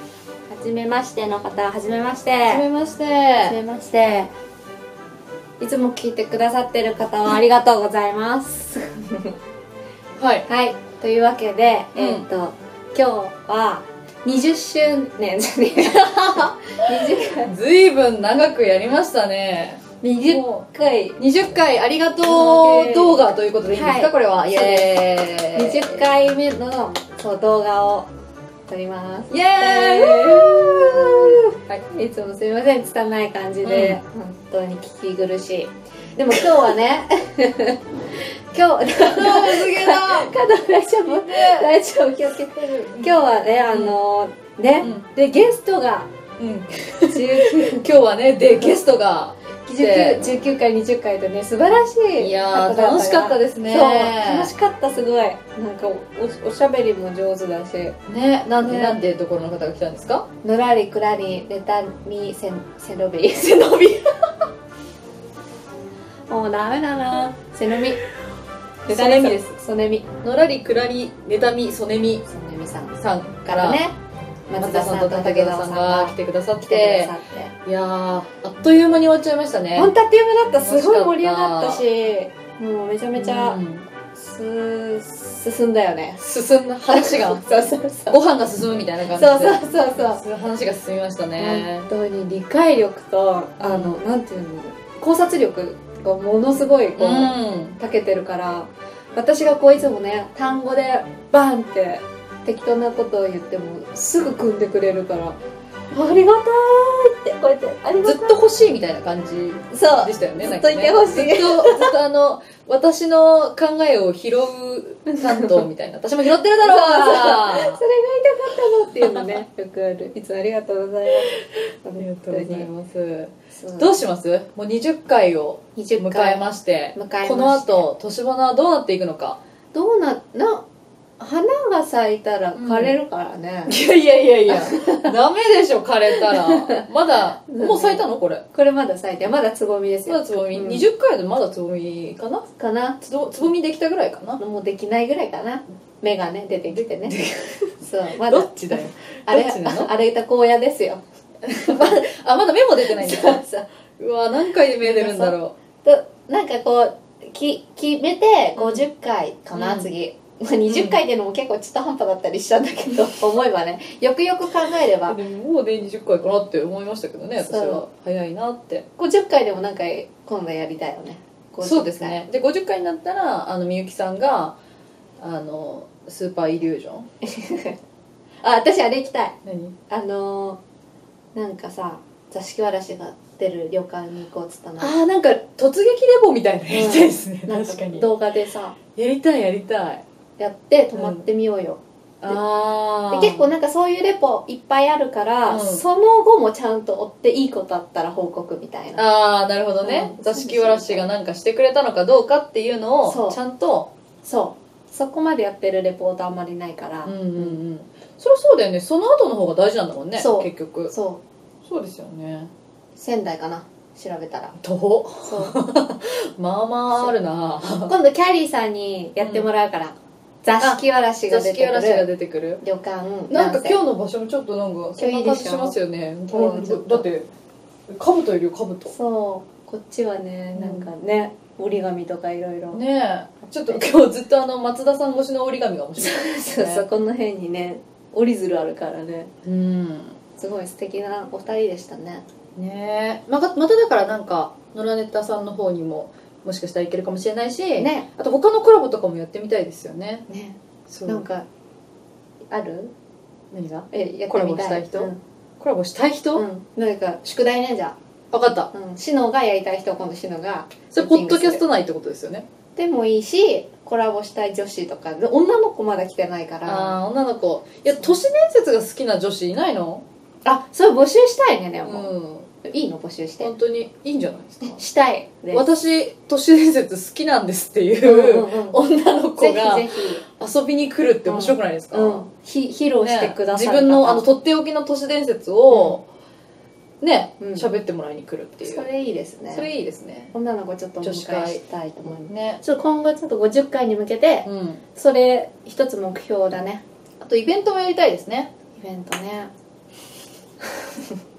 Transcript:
じめましての方はじめましてはじめはましてじめましていつも聞いてくださってる方はありがとうございます はいはいというわけで、うんえっ、と今日は20周 年じゃねえずいぶん長くやりましたね20回20 20回ありがとイエーうイ動画ということでいいんですか、はいこれはイエーイ回20回目のそう動画を撮りますイエーイいつもすみません拙い感じで、本当に聞き苦しいでも今日はね 今日どうすげえ な肩大丈夫大丈夫気をつけて今日はねあのね、うでゲストがうん19今日はねでゲストが来て 19, 19回20回とね素晴らしいいや方ー々が楽しかったですねそう楽しかったすごいなんかおおしゃべりも上手だしねなんで、ねなんでところの方が来たんですかのらりくらりレタミセンセロ ビ背伸びもうダメだなセロミセロミですソネミのらりくらり妬みそねみソネミさんかさんからら、ね松田さんと竹田さんが来てくださって来てくださっていやーあっという間に終わっちゃいましたね本当あっという間だったすごい盛楽りし上かったがったしもうめちゃめちゃうんす進んだよね進んだ話が そうそうそうご飯が進むみたいなそう感じでそうそうそう話が進みましたね本当に理解力とあのなんていうの考察力がものすごいこう、うん長けてるから私がこういつもね単語でバンって適当なことを言ってもすぐ組んでくれるからありがたいってこうやってありがずったいと欲しいみたいな感じそうでしたよねずなんっとかいねてほしい、ずっとずっとあの私の考えを拾う担当みた いな私も拾ってるだろうそれが痛かったのっていうのねよくあるいつもありがとうございますますすどうししますもう20回を迎20回えまして迎えましてこの後年花はどうなっていくのかどうなな花が咲いたら枯れるからね、いやいやいやいやダメでしょ枯れたらまだもう咲いたのこれこれまだ咲いてまだつぼみですまよだつぼみ、うん20回でまだつぼみかなかなつぼつぼみできたぐらいかなもうできないぐらいかな芽がね出てきてねそうまだどっちだよあれどっちなのあれた荒野ですよあまだ芽も出てないんですそようそううわ何回で芽出るんだろとなんかこうき決めて50回かな、うん次、まあ、20回っていうのも結構中途半端だったりしたんだけど思えばねよくよく考えればうでももうね20回かなって思いましたけどね私そうは早いなって50回でもなんか今度やりたいよね50回そうですねで50回になったらあのみゆきさんがあのスーパーイリュージョンあ私あれ行きたい何あのーなんかさ座敷わらしが出る旅館に行こうっつったのあーなんか突撃レポみたいなのやりたいですね、なん確かに動画でさやりたいやりたいやって泊まってみようよ、あでー結構なんかそういうレポいっぱいあるから、うんその後もちゃんと追っていいことあったら報告みたいなああなるほどね、うん座敷わらしがなんかしてくれたのかどうかっていうのそをうちゃんとそうそこまでやってるレポートあんまりないから、うんうんうんそりゃそうだよねその後の方が大事なんだもんねそう結局そうそうですよね仙台かな調べたらとそう まあまああるな今度キャリーさんにやってもらうから、座敷わらしが座出敷てわくらしがる出てくる旅館なんか今日日の場所もちょっとなんかそんな今日いい感じでしょしますよね今日ちょっとだってかぶといるよかぶとそうこっちはねなんかね、折り紙とかいろいろねえちょっと今日ずっとあの松田さん越しの折り紙が面白 い そうそうこの辺にね折り鶴あるからねうんすごい素敵なお二人でしたねねえまたまただからなんか野良ネタさんの方にももしかしたらいけるかもしれないし、ねあと他のコラボとかもやってみたいですよねねそうなんかある何がえやってみたいコラボしたい人うんコラボしたい人、うわん、なんか宿題ねじゃ分かったあ、うん、シノがやりたい人今度シノがそれポッドキャスト内ってことですよねでもいいしコラボしたい女子とかで女の子まだ来てないからあああー女の子いや都市伝説が好きな女子いないのそれ募集したいねでうんも、いいの募集して本当にいいんじゃないですかしたいです私都市伝説好きなんですっていうう、んうんうん女の子ぜがひぜひ、遊びに来るって面白くないですか、うん、ひ披露してくださる方、ね自分のあのとっておきの都市伝説を、ねうん喋ってもらいに来るっていうそれいいですねそれいいですね女の子ちょっとお迎え女子会したいと思いますねちょっと今後ちょっと50回に向けてうんそれ一つ目標だねあとイベントもやりたいですねイベントね